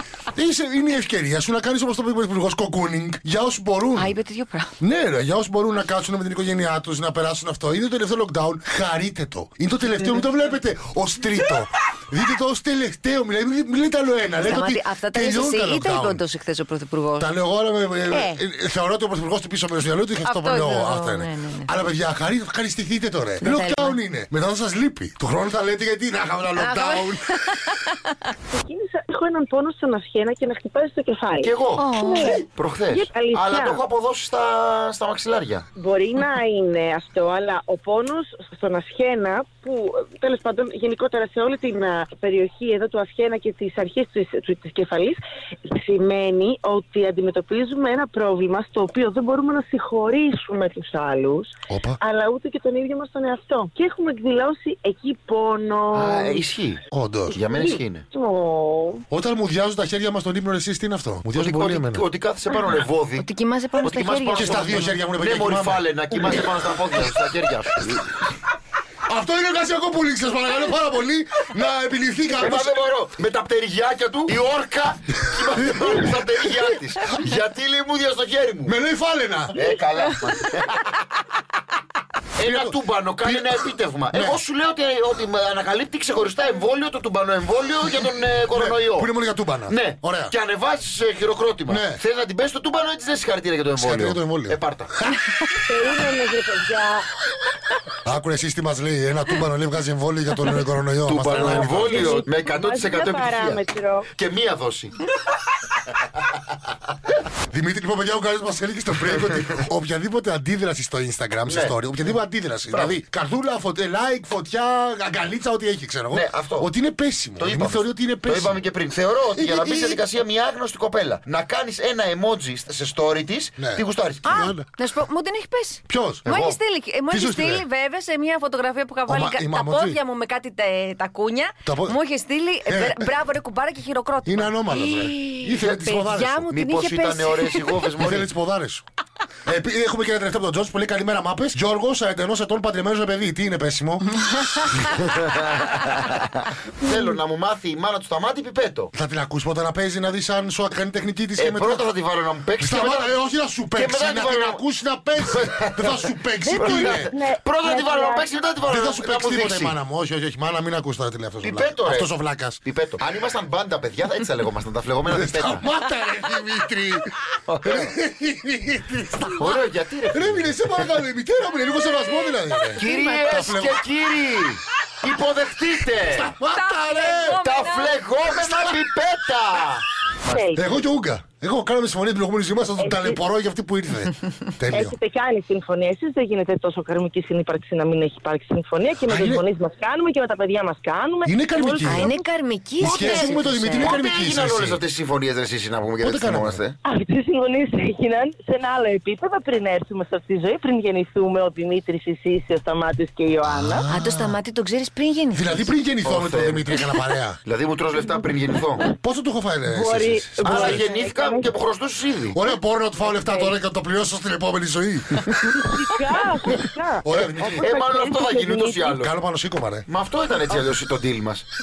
Είσαι- Είναι η ευκαιρία σου να κάνει όπω το είπε ο Υπουργό Κοκκούνινγκ για όσου μπορούν. Α, είπε τέτοιο πράγμα. Ναι, ρε, για όσου μπορούν να κάτσουν με την οικογένειά του, να περάσουν αυτό. Είναι το τελευταίο lockdown. Χαρείτε το. Είναι το τελευταίο, μην το βλέπετε ω τρίτο. Δείτε το ω τελευταίο. Μιλάει, μην μην λέτε άλλο ένα. Λέτε Σταμάτη, ότι αυτά τα λες τελειώνουν εσύ τα ή τα είπε lockdown. όντως εχθές ο Πρωθυπουργό. Τα λέω εγώ, αλλά με- με- Ε. ε, θεωρώ ότι ο Πρωθυπουργό του πίσω μέρο του μυαλού του είχε αυτό που Αυτό λέω. είναι το- Αυτά είναι. ναι, ναι, ναι. Αλλά παιδιά, χαρι- ευχαριστηθείτε τώρα. Δεν Lockdown θέλουμε. είναι. Μετά θα σα λείπει. Του χρόνου θα λέτε γιατί να είχαμε ένα lockdown. Ξεκίνησα, έχω έναν πόνο στον αυχένα και να χτυπάει στο κεφάλι. Κι εγώ. Ναι. Προχθέ. Για αλήθεια. Αλλά το έχω αποδώσει στα, στα μαξιλάρια. Μπορεί να είναι αυτό, αλλά ο πόνο στον Ασχένα, που τέλο πάντων γενικότερα σε όλη την α, περιοχή εδώ του Ασχένα και τι αρχέ τη κεφαλή, σημαίνει ότι αντιμετωπίζουμε ένα πρόβλημα στο οποίο δεν μπορούμε να συγχωρήσουμε του άλλου, Όπα. αλλά ούτε και τον ίδιο μα τον εαυτό. Και έχουμε εκδηλώσει εκεί πόνο. Α, ε, ισχύει. Όντω. Για μένα ισχύει ναι. είναι. Ω, Όταν μου διάζουν τα χέρια μα στον ύπνο, εσεί τι είναι αυτό. Μου διάζουν Ότι, πολύ ότι, εμένα. ότι κάθεσαι πάνω ρεβόδι. Ότι κοιμάσαι πάνω στα κοιμάσαι χέρια Και σου. στα δύο χέρια μου, ρε Ναι, παιδιά, μωρή κοιμάμαι. φάλε, να κοιμάσαι πάνω στα πόδια σου, στα χέρια σου. Αυτό είναι εργασιακό πουλί, σα παρακαλώ πάρα πολύ να επιληθεί κάποιο. Εμά Ε, δεν μπορώ. Με τα πτεριγιάκια του, η όρκα κοιμάται πάνω στα πτεριγιά τη. Γιατί λιμούδια στο χέρι μου. Με λέει φάλαινα. Ε, καλά. Ένα τούμπανο, κάνει Πήρα- ένα επίτευγμα. Ναι. Εγώ σου λέω ότι, ότι με ανακαλύπτει ξεχωριστά εμβόλιο, το τούμπανο εμβόλιο για τον ε, κορονοϊό. Ναι. Που είναι μόνο για τούμπανα. Ναι, Ωραία. και ανεβάζει ε, χειροκρότημα. Ναι. Θε να την πέσει το τούμπανο, έτσι δεν συγχαρητήρια για το εμβόλιο. Συγχαρητήρια για το εμβόλιο. Ε, πάρτα. Περίμενε, ρε παιδιά. Άκουρε εσεί τι μα λέει. Ένα τούμπανο λέει βγάζει εμβόλιο για τον κορονοϊό. Μας τούμπανο τρελαίνει. εμβόλιο με 100% Μαζί με επιτυχία. παράμετρο. Και μία δόση. Δημήτρη, λοιπόν, παιδιά, ο Γκάρι μα έλεγε στο break ότι οποιαδήποτε αντίδραση στο Instagram, σε Ναι. story, οποιαδήποτε αντίδραση. Μπράβο. Δηλαδή, καρδούλα, φωτε, like, φωτιά, αγκαλίτσα, ό,τι έχει, ξέρω εγώ. Ναι, αυτό. Ότι είναι πέσιμο. Το Μην είπαμε. Δηλαδή, θεωρεί ότι είναι Ε, Το πέσιμο. είπαμε και πριν. Θεωρώ ότι για να μπει σε δικασία μια άγνωστη κοπέλα, να κάνει ένα emoji σε story τη, Ναι. τη γουστάρει. Α, Άννα. να σου πω, μου την έχει πέσει. Ποιος, Μου εγώ? έχει στείλει, ε, μου Τι έχει σου στείλε? στείλει βέβαια σε μια φωτογραφία που είχα βάλει μα- κα- τα η μαμοτζή. πόδια μου με κάτι τα, τα κούνια. Τα πόδια. Μου είχε στείλει ε, μπρα- μπράβο ρε κουμπάρα και χειροκρότημα. Είναι ανώμαλο, ρε. Ήθελε τι ποδάρε Παιδιά σου. μου την Μήπω είχε ήταν πέσει. ωραίε οι Ε, γόβε μου. Ήθελε τι ποδάρε σου. Ε, π- έχουμε και ένα τελευταίο από τον Τζόρτζ που λέει Καλημέρα, Μάπε. Γιώργο, αετενό ετών παντρεμένο με παιδί. Τι είναι πέσιμο. Θέλω να μου μάθει η μάνα του σταμάτη πιπέτο. θα την ακούσουμε όταν να παίζει να δει αν σου κάνει τεχνική τη Ε, και μετά. πρώτα θα τη βάλω να μου παίξει. και Σταμάτα, μετά- ε, όχι να σου μετά παίξει. Να την την βάλω- Ε, ακούσει να παίζει. Δεν θα σου παίξει. Πρώτα- Τι είναι. Ναι, Πρώτα θα ναι, τη βάλω να ναι. παίξει, μετά θα τη βάλω Δεν θα να- σου να παίξει μου τίποτα η δείξει. μάνα μου. Όχι, όχι, όχι. Μάνα, μην ακούς τώρα τι λέει αυτός ο Πιπέτο, βλάκας. ρε. Αυτός ο βλάκα. Πιπέτο. Αν ήμασταν μπάντα, παιδιά, θα έτσι θα λεγόμασταν. Τα φλεγόμενα πιπέτο. Σταμάτα, ρε Δημήτρη. Ωραίο. Ωραίο, γιατί ρε. Ρε, μην σε παρακαλώ, η μητέρα μου είναι λίγο σεβασμό δηλαδή. ρε. Τα Κυρίες φλεγ- και κύριοι, υποδεχτείτε Σταμάτα, ρε. τα φλεγόμενα πιπέτα. Θέλει. Εγώ και ο Ούγκα. Εγώ κάναμε συμφωνία την προηγούμενη ζημιά, θα τον ταλαιπωρώ για αυτή που ήρθε. Τέλειο. Έχετε και άλλε συμφωνίε. Εσεί δεν γίνεται τόσο καρμική συνύπαρξη να μην έχει υπάρξει συμφωνία και με Α, του είναι- γονεί μα κάνουμε και με τα παιδιά μα κάνουμε. Είναι καρμική. Α, είναι καρμική Η σχέση σχέση μου με τον τους, Δημήτρη ε. είναι Πότε καρμική έγιναν όλες σχέση. αυτές οι συμφωνίες ρε εσείς συνάμα μου και δεν Πότε τις κάναμε? θυμόμαστε. Αυτέ οι συμφωνίε έγιναν σε ένα άλλο επίπεδο πριν έρθουμε σε αυτή τη ζωή, πριν γεννηθούμε ο Δημήτρη, η Σύση, ο Σταμάτη και η Ιωάννα. Α, το σταμάτη τον ξέρει πριν γεννηθεί. Δηλαδή πριν γεννηθώ Ω, με τον Θεέ. Δημήτρη έκανα παρέα. Δηλαδή μου τρως λεφτά πριν γεννηθώ. Πόσο του έχω φάει, ρε, Μπορεί- εσύ, εσύ. μπορεί- Άρα Ωραία. γεννήθηκα και μου χρωστούσες ήδη. Ωραία, μπορώ να του φάω λεφτά τώρα και να το πληρώσω στην επόμενη ζωή. Φυσικά, φυσικά. Ωραία, Δημήτρη. Ε, μάλλον αυτό θα γίνει ούτως ή άλλως. Κάνω πάνω σήκωμα, ρε. Μα αυτό ήταν έτσι αλλιώς το deal μας.